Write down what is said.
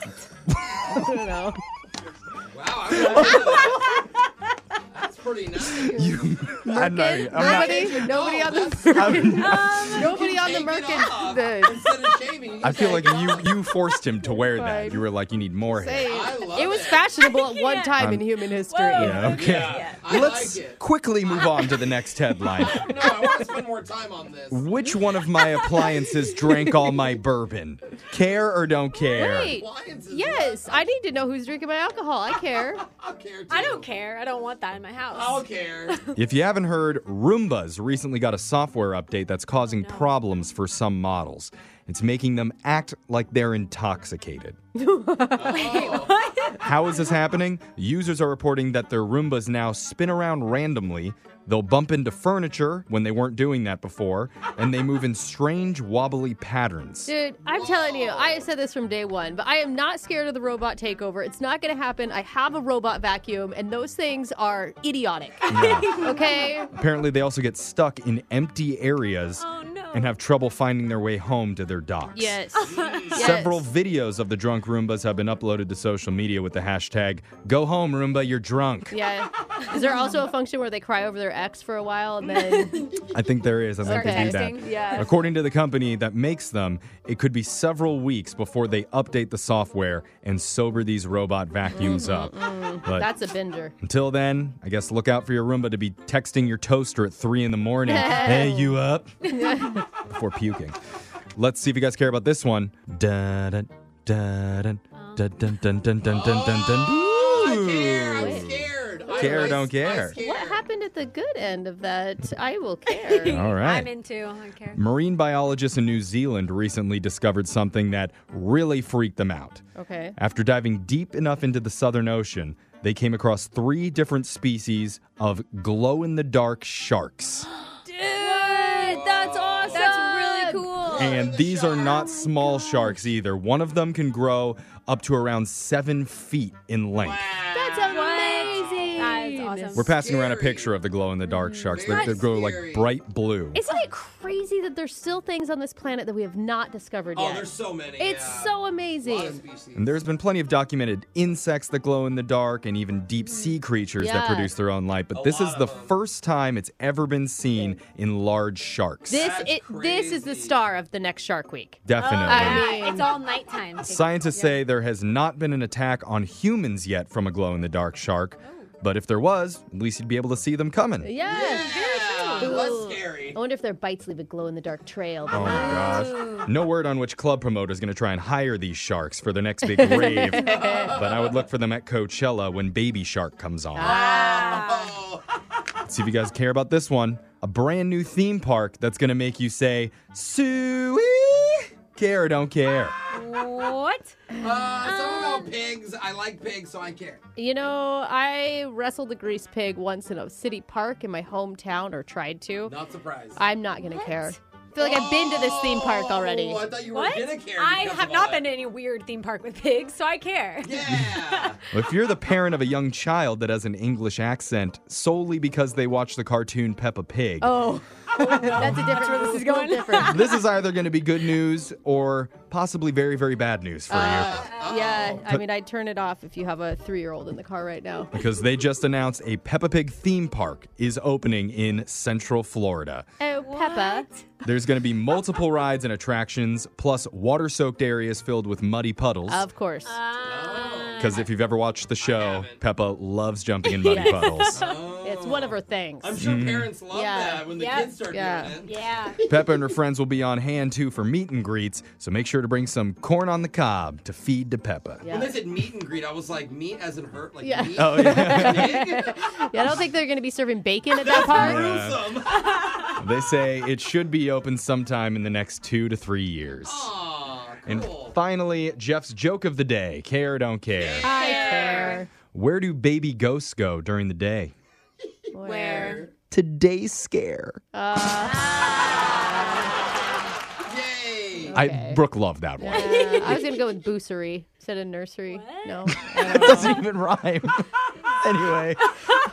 I don't know. Wow, I'm gonna- that's pretty nice. You, I'm not, I'm not- Nobody, not- nobody on the I'm- nobody on the Um, Take it off. Merkin. The, Instead of shaving, you I feel like take it you you forced him to wear that. Fine. You were like, you need more hair. say, I love it was it. fashionable at one time in I'm- human history. Whoa. Yeah, okay. Yeah, I Let's like it. quickly move on to the next headline. No, I want to spend more time on this. Which one of my appliances drank all my bourbon? Care or don't care? Wait. Lions is Yes, I need to know who's drinking my alcohol. I care. I don't care. Too. I don't care. I don't want that in my house. I don't care. If you haven't heard, Roomba's recently got a software update that's causing Oh, no. problems for some models. It's making them act like they're intoxicated. Oh, How is this happening? Users are reporting that their Roombas now spin around randomly. They'll bump into furniture when they weren't doing that before, and they move in strange, wobbly patterns. Dude, I'm telling you, I said this from day one, but I am not scared of the robot takeover. It's not going to happen. I have a robot vacuum, and those things are idiotic. Okay? Apparently, they also get stuck in empty areas Oh, no. and have trouble finding their way home to their docks. Yes. Yes. Several videos of the drunk Roombas have been uploaded to social media with the hashtag Go home, Roomba, you're drunk. Yeah. Is there also a function where they cry over their ex for a while and then I think there is. I think they do Sarcastic. that. Yeah. According to the company that makes them, it could be several weeks before they update the software and sober these robot vacuums up. But that's a binger. until then, I guess look out for your Roomba to be texting your toaster at three in the morning. hey, you up? before puking. Let's see if you guys care about this one. Dun, dun, dun, dun, dun, dun, dun, dun, dun, dun, dun. I care. I'm Ooh. scared. Care, I, I, don't I care. scared. What happened at the good end of that? I will care. All right. I'm into. I don't care. Marine biologists in New Zealand recently discovered something that really freaked them out. Okay. After diving deep enough into the Southern Ocean, they came across three different species of glow in the dark sharks. Dude, that's awesome. That's really cool. Oh, And these are not small sharks either. One of them can grow up to around seven feet in length. That's amazing. That's goodness. awesome. We're passing around a Scary. picture of the glow in the dark sharks. They, Very they grow like scary. bright blue. Isn't it crazy that there's still things on this planet that we have not discovered Oh, yet? there's so many. it's yeah. so A lot of amazing. species. and there's been plenty of documented insects that glow in the dark and even deep sea creatures that Mm. Yeah. produce their own light. But A this lot is of the them. first time it's ever been seen in large sharks. This That's it, this is the crazy. star of the next Shark Week. Definitely. Yeah, mean- it's all nighttime. too. Scientists say there has not been an attack on humans yet from a glow in the dark shark. But if there was, at least you'd be able to see them coming. Oh. Yeah. yeah, true. that's Ooh. Uh, scary. I wonder if their bites leave a glow in the dark trail. Oh my gosh. No word on which club promoter is going to try and hire these sharks for their next big rave, but I would look for them at Coachella when Baby Shark comes on. Ah. Oh, Let's see if you guys care about this one. A brand new theme park that's going to make you say, Suey! Care or don't care. What? uh, something about pigs. I like pigs, so I care. You know, I wrestled a grease pig once in a city park in my hometown, or tried to. Not surprised. I'm not gonna What? care. I feel like I've been to this theme park already. Oh, I thought you were What? gonna care. I because have of not all been to that. any weird theme park with pigs, so I care. Yeah. If you're the parent of a young child that has an English accent solely because they watch the cartoon Peppa Pig, Oh, that's a different. That's where this is going. Different. this is either going to be good news or possibly very, very bad news for you. Uh. Yeah, I mean, I'd turn it off if you have a three-year-old in the car right now. because they just announced a Peppa Pig theme park is opening in Central Florida. Oh, Peppa. There's going to be multiple rides and attractions, plus water soaked areas filled with muddy puddles. Of course. Oh. Because if you've ever watched the show, haven't. Peppa loves jumping in muddy puddles. It's one of her things. I'm Mm-hmm. sure parents love Yeah. that when the Yep. kids start Yeah. doing it. Yeah. Peppa and her friends will be on hand too for meet and greets, so make sure to bring some corn on the cob to feed to Peppa. Yeah. When they said meet and greet, I was like, meat as in hurt, like Yeah. meat. Oh, yeah. Yeah, I don't think they're going to be serving bacon at that park. Gruesome. they say it should be open sometime in the next two to three years. Aw, And cool. finally, Jeff's joke of the day care or don't care. I care. Where do baby ghosts go during the day? Where? Today's scare. Yay. I Brooke loved that one. Uh, I was going to go with boosery instead of nursery. No. It doesn't even rhyme. anyway,